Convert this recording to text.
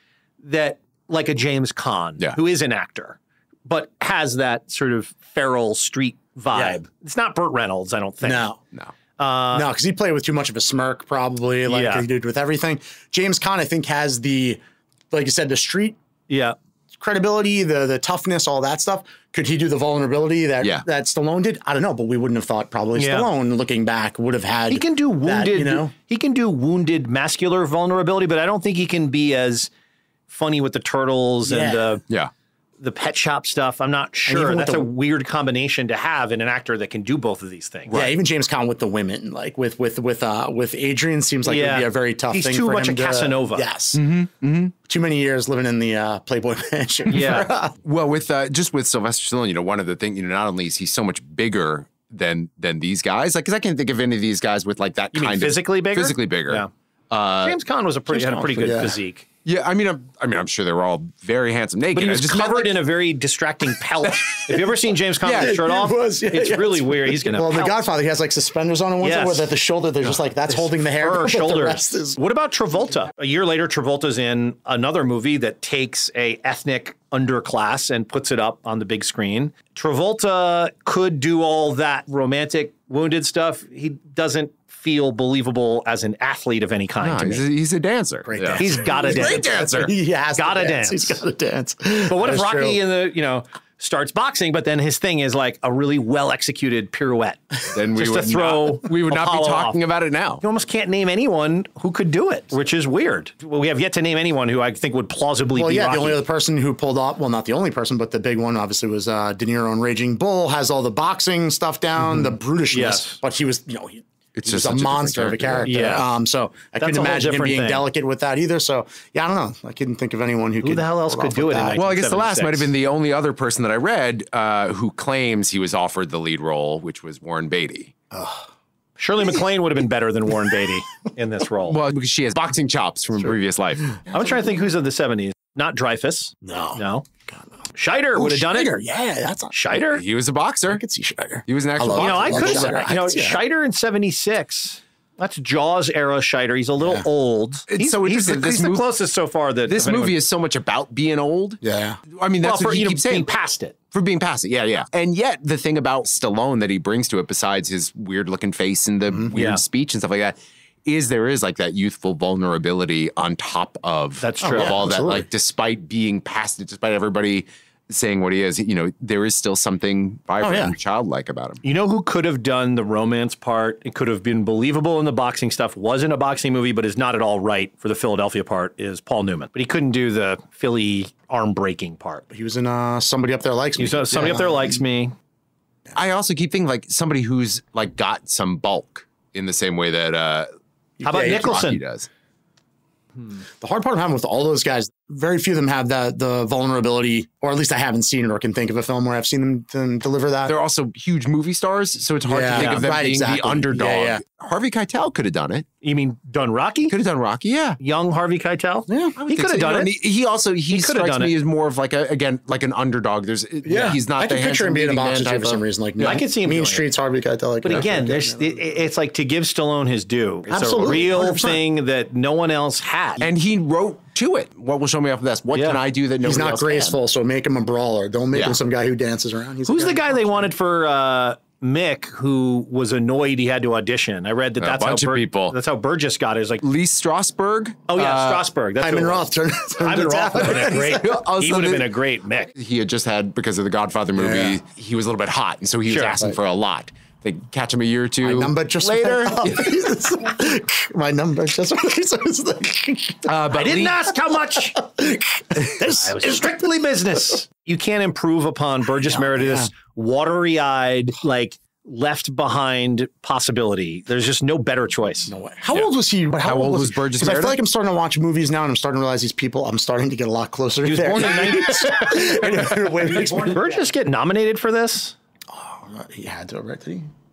that, like a James Caan, Yeah. who is an actor, but has that sort of feral street vibe? It's not Burt Reynolds, I don't think. no No. Uh, no, because he played with too much of a smirk, probably like Yeah. he did with everything. James Caan, I think, has the, like you said, the street Yeah. credibility, the the toughness, all that stuff. Could he do the vulnerability that Yeah. that Stallone did? I don't know, but we wouldn't have thought probably Yeah. Stallone, looking back, would have had. He can do wounded, that, you know. he can do wounded muscular vulnerability, but I don't think he can be as funny with the turtles and Yeah. the Yeah. The pet shop stuff. I'm not sure. That's the- a weird combination to have in an actor that can do both of these things. Yeah, even James Caan with the women, like with with with uh with Adrian, seems like it'd be a very tough He's thing. too for much him a to- Casanova. Yes, too many years living in the uh, Playboy Mansion. Yeah. Well, with uh, just with Sylvester Stallone, you know, one of the things, you know, not only is he so much bigger than than these guys, like, because I can't think of any of these guys with like that You mean kind physically of bigger? physically bigger. Yeah. Uh, James Caan was a pretty James had a pretty was good yeah. physique. Yeah, I mean, I'm, I mean, I'm sure they were all very handsome naked. But he was just covered like- in a very distracting pelt. Have you ever seen James Caan Yeah, with his shirt He off? was, yeah, it's yeah. really weird. He's gonna. Well, the. Godfather, he has like suspenders on one Yes. where at the shoulder, they're just like that's holding the hair. Fur but the is- What about Travolta? A year later, Travolta's in another movie that takes a ethnic underclass and puts it up on the big screen. Travolta could do all that romantic wounded stuff. He doesn't feel believable as an athlete of any kind. No, to he's, me. a, he's a dancer. Great Yeah. dancer. He's got to He's a dance. great dancer. He has Gotta dance. dance. He's got to dance. But what That if Rocky true. in the you know starts boxing, but then his thing is like a really well executed pirouette? Then we just would to throw not, we would not be talking off. about it now. You almost can't name anyone who could do it, which is weird. Well, we have yet to name anyone who I think would plausibly Well, be yeah, Rocky. the only other person who pulled off, well, not the only person, but the big one obviously was uh, De Niro in Raging Bull, has all the boxing stuff down, the brutishness. Yes. but he was, you know, he, It's just a such a different monster of a character. character. Yeah. Um, so I That's couldn't imagine him being thing. delicate with that either. So yeah, I don't know. I couldn't think of anyone who, Who could the hell else could do it in. Well, I guess the last might have been the only other person that I read uh, who claims he was offered the lead role, which was Warren Beatty. Shirley MacLaine would have been better than Warren Beatty in this role. Well, because she has boxing chops from a previous life. I'm trying to think who's of the 70s. Not Dreyfuss. No. No. Scheider would have done it. Yeah, that's not Scheider? He was a boxer. I could see Scheider. He was an actual love- You know, boxer. I could Scheider. have. You know, I could see that. Scheider in 76. That's Jaws era Scheider. He's a little Yeah. old. It's he's, so he's the, interesting. This he's the closest so far that This movie is so much about being old. Yeah. I mean, well, that's for what he you know, keeps saying. being past it. For being past it, yeah, yeah. And yet, the thing about Stallone that he brings to it, besides his weird looking face and the weird Mm-hmm. Yeah. speech and stuff like that, is there is like that youthful vulnerability on top of That's true. of Yeah, all that. Like, despite being past it, despite everybody saying what he is, you know, there is still something vibrant Oh, yeah. and childlike about him. You know who could have done the romance part? It could have been believable in the boxing stuff. Wasn't a boxing movie, but is not at all right for the Philadelphia part. Is Paul Newman? But he couldn't do the Philly arm breaking part. He was in uh, Somebody Up There Likes Me. He's uh, somebody Yeah. up there likes me. I also keep thinking like somebody who's like got some bulk in the same way that uh, How about Rocky Nicholson? does. The hard part I'm having with all those guys, very few of them have that the vulnerability, or at least I haven't seen it or can think of a film where I've seen them, them deliver that. They're also huge movie stars, so it's hard Yeah. to think Yeah. of them Right, being exactly. the underdog. Yeah, yeah. Harvey Keitel could have done it. You mean done Rocky? Could have done Rocky, yeah. Young Harvey Keitel? Yeah, He could have so. done You know, it. and He, he also he, He could have strikes done me it. as more of like a again like an underdog. There's yeah, he's not I the can picture him handsome being a leading man boxer for some of- reason. Like I could see him Mean doing it. Streets, Harvey Keitel. Like, But yeah, again, there's it, it's like to give Stallone his due. It's Absolutely, a real 100%. thing that no one else had. And he wrote to it. What will show me off of this? What Yeah. can I do that nobody he's not else graceful, so make him a brawler. Don't make Yeah. him some guy who dances around. He's a Who's the guy who- they wanted for uh, Mick, who was annoyed he had to audition? I read that A that's how bunch of Bur- people. That's how Burgess got it. It was like, Lee Strasberg. oh yeah, Uh, Strasberg. That's who Hyman. Roth turned, turned Hyman Roth would have been down. great. Also, he would have been a great Mick. he had just had because of the Godfather movie. Yeah. He was a little bit hot, and so he was asking Right. for a lot. They catch him a year or two My number just later. My number just. Uh, but I didn't Lee- ask how much. this is strictly business. You can't improve upon Burgess Meredith's watery-eyed, like left behind possibility. There's just no better choice. No way. How old was he? How, How old was he? Burgess 'Cause I feel like I'm starting to watch movies now, and I'm starting to realize these people. I'm starting to get a lot closer. He was to born in their- 90s. Burgess get nominated for this? He had to, right? Did he?